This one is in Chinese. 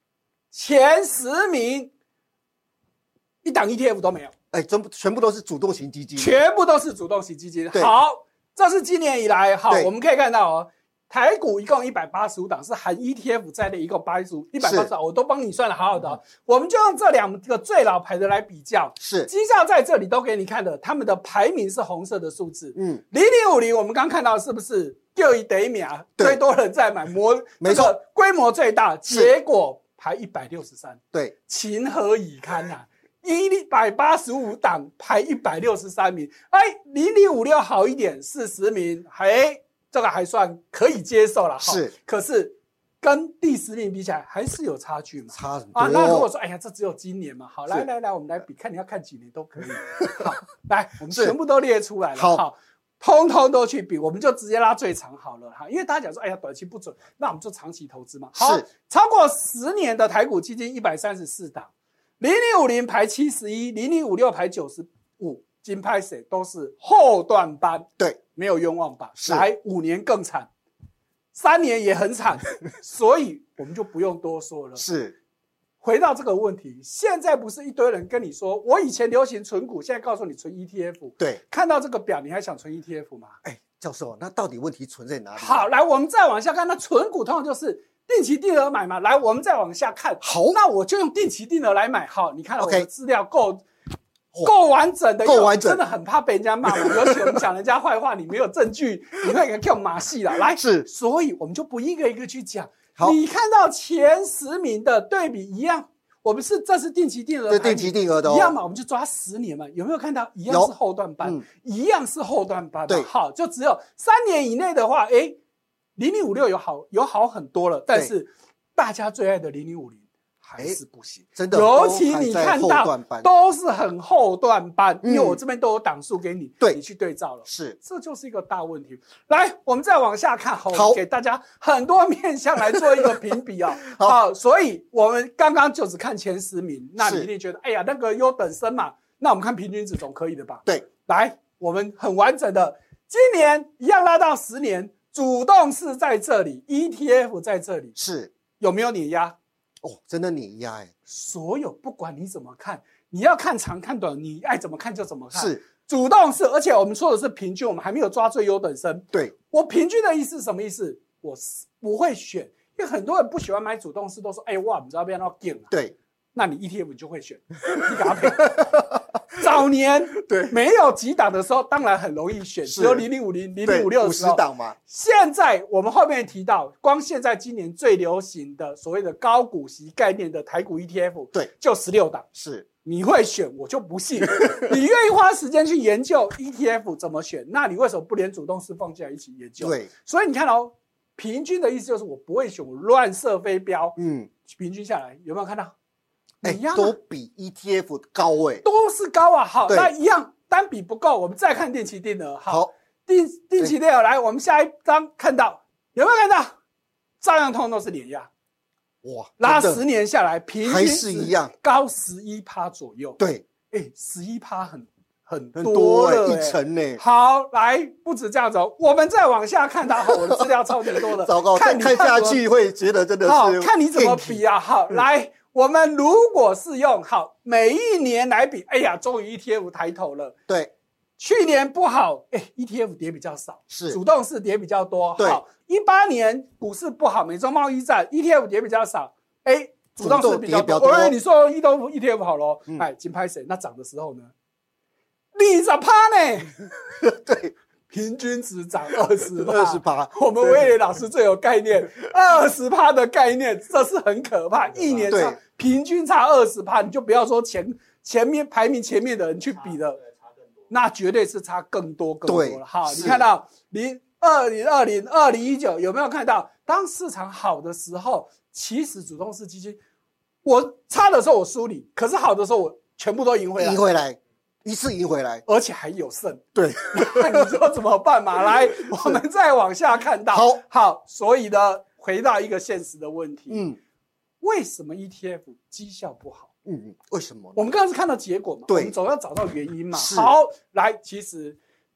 前十名一档 ETF 都没有，哎，全部全部都是主动型基金，全部都是主动型基金。嗯对好，这是今年以来，好，对我们可以看到哦。台股一共一百八十五档，是含 ETF 在内一共八十五一百八十档，我都帮你算的好好嗯的哦、我们就用这两个最老牌的来比较，是，绩效在这里都给你看的，他们的排名是红色的数字，嗯，零零五零，我们刚看到是不是又一得秒，对最多人在买，模没错，这个规模最大，是结果排一百六十三，对，情何以堪呐、一百八十五档排一百六十三名，哎，零零五六好一点，四十名，哎，这个还算可以接受了哈。是，可是跟第十名比起来，还是有差距嘛。差很多啊，那如果哦，说哎呀，这只有今年嘛，好，是来来来，我们来比，看你要看几年 都可以。好，来，我们是全部都列出来了，好通通都去比，我们就直接拉最长好了哈，因为大家讲说，哎呀，短期不准，那我们就长期投资嘛。好是，超过十年的台股基金一百三十四档，零零五零排七十一，零零五六排九十五，金拍谁都是后段班，对，没有冤枉吧？是来五年更惨，三年也 很惨，所以我们就不用多说了。是，回到这个问题，现在不是一堆人跟你说，我以前流行存股，现在告诉你存 ETF，对，看到这个表，你还想存 ETF 吗？哎，教授，那到底问题存在哪里？啊好，，来我们再往下看，那存股通常就是定期定额买嘛。来，我们再往下看，好那我就用定期定额来买。好，你看我 OK 哦的资料够。够完整的，够因为我完整真的很怕被人家骂 我，尤其我们讲人家坏话，你没有证据，你会给叫马戏了。来，是所以我们就不一个一个去讲。好你看到前十名的对比一样，我们是这是定期定额这排名，定期定额的一样哦，嘛，我们就抓十年嘛，有没有看到一样有是后段班，嗯一样是后段班嘛？对好，就只有三年以内的话，哎，零零五六有好有好很多了，但是大家最爱的零零五零还是不行。真的，尤其你都还在看后到段班，都是很后段班，因为嗯我这边都有档数给你，对你去对照了。是这就是一个大问题。来，我们再往下看，好，好我给大家很多面向来做一个评比啊、 好所以我们刚刚就只看前十名，那你是一定觉得，哎呀，那个优等生嘛，那我们看平均值总可以的吧？对，来，我们很完整的，今年一样拉到十年，主动式在这里，ETF 在这里，是，有没有碾压？哦，真的碾压哎，所有不管你怎么看，你要看长看短，你爱怎么看就怎么看。是主动式，而且我们说的是平均，我们还没有抓最优等生。对，我平均的意思是什么意思？我是不会选，因为很多人不喜欢买主动式，都说哎哇，你知道变到 g 了。对，啊那你 ETF 你就会选，你给 他配。早年对没有几档的时候，当然很容易选，是只有零零五零、零对零五六五的十时候。档嘛，现在我们后面提到，光现在今年最流行的所谓的高股息概念的台股 ETF，对，就十六档。是你会选，我就不信。你愿意花时间去研究 ETF 怎么选，那你为什么不连主动式放进来一起研究？，对，所以你看哦，平均的意思就是我不会选，我乱射飞镖，嗯，平均下来有没有看到？哎、一样啊都比 ETF 高哎、都是高啊。好，对那一样单笔不够，我们再看定期定额。好，好，定定期定额来，我们下一张看到有没有看到？照样通通都是碾压，哇，拉真的十年下来平均还是一样，高十一趴左右。对，哎，十一趴很很很多哎、了欸一层呢、好，来，不止这样子哦，我们再往下看它。好，我的资料超级多的， 糟糕，再看你看怎下么去会觉得真的好，是嗯看你怎么 ganky 比啊！好，来，我们如果是用好每一年来比，哎呀，终于 ETF 抬头了。对，去年不好，哎，ETF 跌比较少，是主动式跌比较多。对好，一八年股市不好，美中贸易战，ETF 跌比较少，哎，主动式比较主动跌比较多。多哎，你说 ETF ETF 好咯，嗯哎，金拍谁？那涨的时候呢？你咋趴呢？对，平均值涨二十，二十八， 我们威廉老师最有概念，二十趴的概念，这是很可怕。一年差对平均差二十趴，你就不要说前前面排名前面的人去比了，那绝对是差更多更多对了。好，你是看到零二零二零二零一九有没有看到？当市场好的时候，其实主动式基金，我差的时候我输你，可是好的时候我全部都赢回来赢。回来一次赢回来，而且还有剩，对，那 你说怎么办嘛？ 来，我们再往下看到，好好，所以呢，回到一个现实的问题，嗯为什么 ETF 绩效不好？嗯，为什么呢？我们刚刚是看到结果嘛，对我们总要找到原因嘛。是好，来，其实